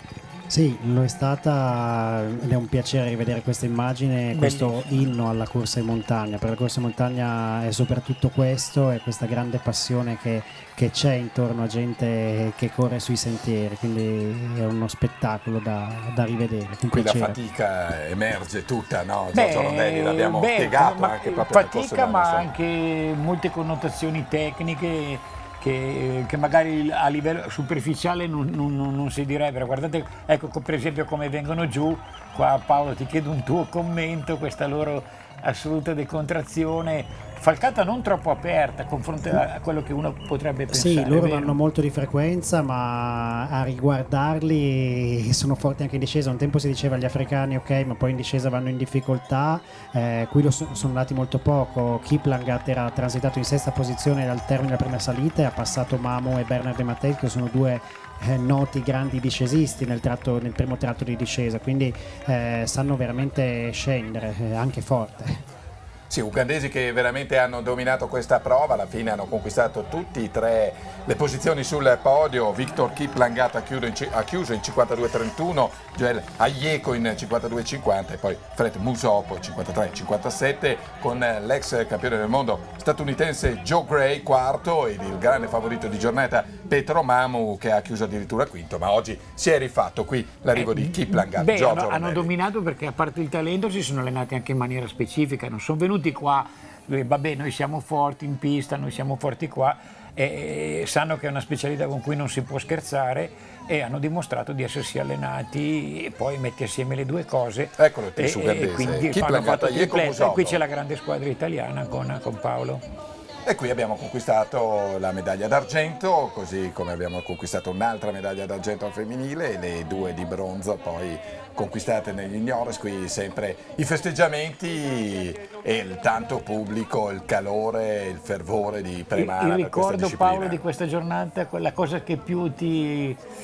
Sì, lo è stata ed è un piacere rivedere questa immagine, questo inno alla corsa in montagna. Per la corsa in montagna è soprattutto questo, è questa grande passione che, che c'è intorno a gente che corre sui sentieri, quindi è uno spettacolo da, da rivedere. Qui la fatica emerge tutta, no? Giorgio Rondelli l'abbiamo beh, spiegato anche proprio Fatica ma anche molte connotazioni tecniche che, che, magari a livello superficiale non, non, non, si direbbero. Guardate, ecco per esempio come vengono giù, qua Paolo ti chiedo un tuo commento, questa loro assoluta decontrazione falcata non troppo aperta confronto a quello che uno potrebbe pensare. Sì, loro vanno molto di frequenza, ma a riguardarli sono forti anche in discesa. Un tempo si diceva agli africani ok, ma poi in discesa vanno in difficoltà. Eh, qui lo so, sono andati molto poco. Kiplangat era transitato in sesta posizione dal termine della prima salita e ha passato Mamo e Bernard De Mattei, che sono due eh, noti grandi discesisti nel, tratto, nel, primo tratto di discesa, quindi eh, sanno veramente scendere, eh, anche forte. Sì, ugandesi che veramente hanno dominato questa prova, alla fine hanno conquistato tutti e tre le posizioni sul podio, Victor Kiplangat ha chiuso in 52-31, Joel Ayeko in 52-50 e poi Fred Musopo 53-57 con l'ex campione del mondo statunitense Joe Gray quarto ed il grande favorito di giornata Petro Mamu che ha chiuso addirittura quinto, ma oggi si è rifatto qui l'arrivo eh, di Kiplangat. Beh, hanno, hanno dominato perché a parte il talento si sono allenati anche in maniera specifica, non sono venuti venuti qua, vabbè noi siamo forti in pista, noi siamo forti qua, e sanno che è una specialità con cui non si può scherzare e hanno dimostrato di essersi allenati e poi metti assieme le due cose. Eccolo il e, e quindi Chi hanno fatto tripletta qui c'è la grande squadra italiana con, con Paolo e qui abbiamo conquistato la medaglia d'argento, così come abbiamo conquistato un'altra medaglia d'argento al femminile e le due di bronzo poi conquistate negli ignores, qui sempre i festeggiamenti e il tanto pubblico, il calore, il fervore di Premana. Il, il ricordo Paolo di questa giornata, quella cosa che più ti